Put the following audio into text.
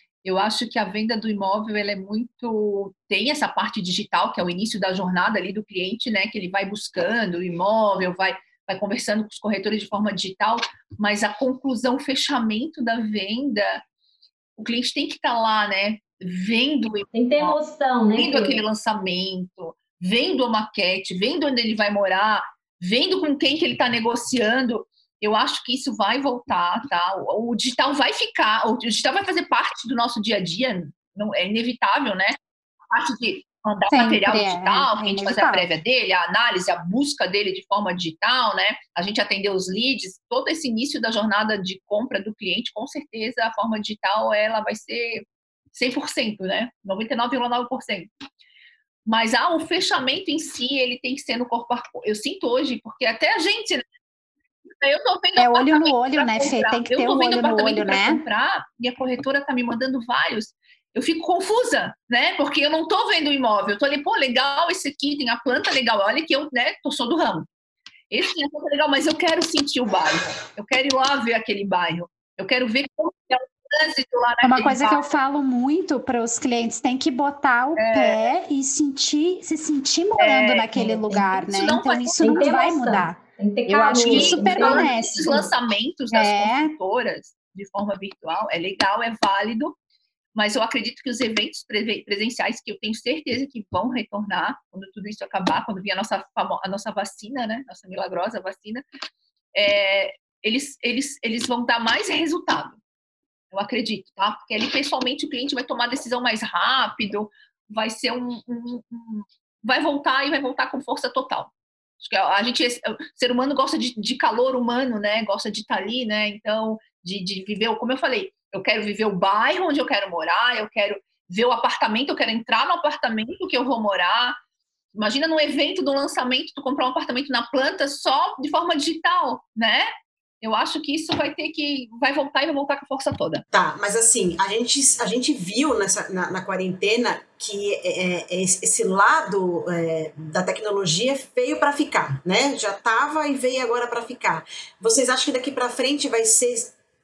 Eu acho que a venda do imóvel ela é muito tem essa parte digital que é o início da jornada ali do cliente, né? Que ele vai buscando o imóvel, vai vai conversando com os corretores de forma digital, mas a conclusão, o fechamento da venda, o cliente tem que estar lá, né? Vendo o Tem que ter emoção, né? vendo aquele lançamento, vendo a maquete, vendo onde ele vai morar, vendo com quem que ele está negociando. Eu acho que isso vai voltar, tá? O, o digital vai ficar, o digital vai fazer parte do nosso dia a dia, não é inevitável, né? A parte de mandar Sempre material é, digital, é a gente fazer a prévia dele, a análise, a busca dele de forma digital, né? A gente atender os leads, todo esse início da jornada de compra do cliente, com certeza a forma digital ela vai ser 100%, né? 99,9%. Mas ah, o fechamento em si, ele tem que ser no corpo a corpo. Eu sinto hoje, porque até a gente, né? Eu tô vendo é olho no olho, né, Fê? Tem que ter vendo olho no olho, né? comprar e a corretora tá me mandando vários. Eu fico confusa, né? Porque eu não tô vendo o imóvel. Eu tô ali, pô, legal esse aqui, tem a planta legal. Olha que eu, né, tô sou do ramo. Esse tem a planta legal, mas eu quero sentir o bairro. Eu quero ir lá ver aquele bairro. Eu quero ver como é o trânsito lá É uma coisa que eu falo muito para os clientes, tem que botar o É. pé e sentir, se sentir morando naquele lugar, isso né? não Então isso não vai mudar. Tem que ter Eu acho que isso ter- permanece. Esses lançamentos das É. construtoras de forma virtual é legal, é válido, mas eu acredito que os eventos pre- presenciais, que eu tenho certeza que vão retornar quando tudo isso acabar, quando vier a nossa, a nossa vacina, né? Nossa milagrosa vacina, é, eles, eles, eles vão dar mais resultado. Eu acredito, tá? Porque ali, pessoalmente, o cliente vai tomar a decisão mais rápido, vai ser um, um- um- vai voltar e vai voltar com força total. A gente, o ser humano gosta de, de calor humano, né? Gosta de estar ali, né? Então, de, de viver, como eu falei, eu quero viver o bairro onde eu quero morar, eu quero ver o apartamento, eu quero entrar no apartamento que eu vou morar. Imagina num evento do lançamento, tu comprar um apartamento na planta só de forma digital, né? Eu acho que isso vai ter que vai voltar e vai voltar com a força toda. Tá, mas assim, a gente, a gente viu nessa, na, na quarentena que é, é, esse esse lado é, da tecnologia veio para ficar, né? Já estava e veio agora para ficar. Vocês acham que daqui para frente vai ser.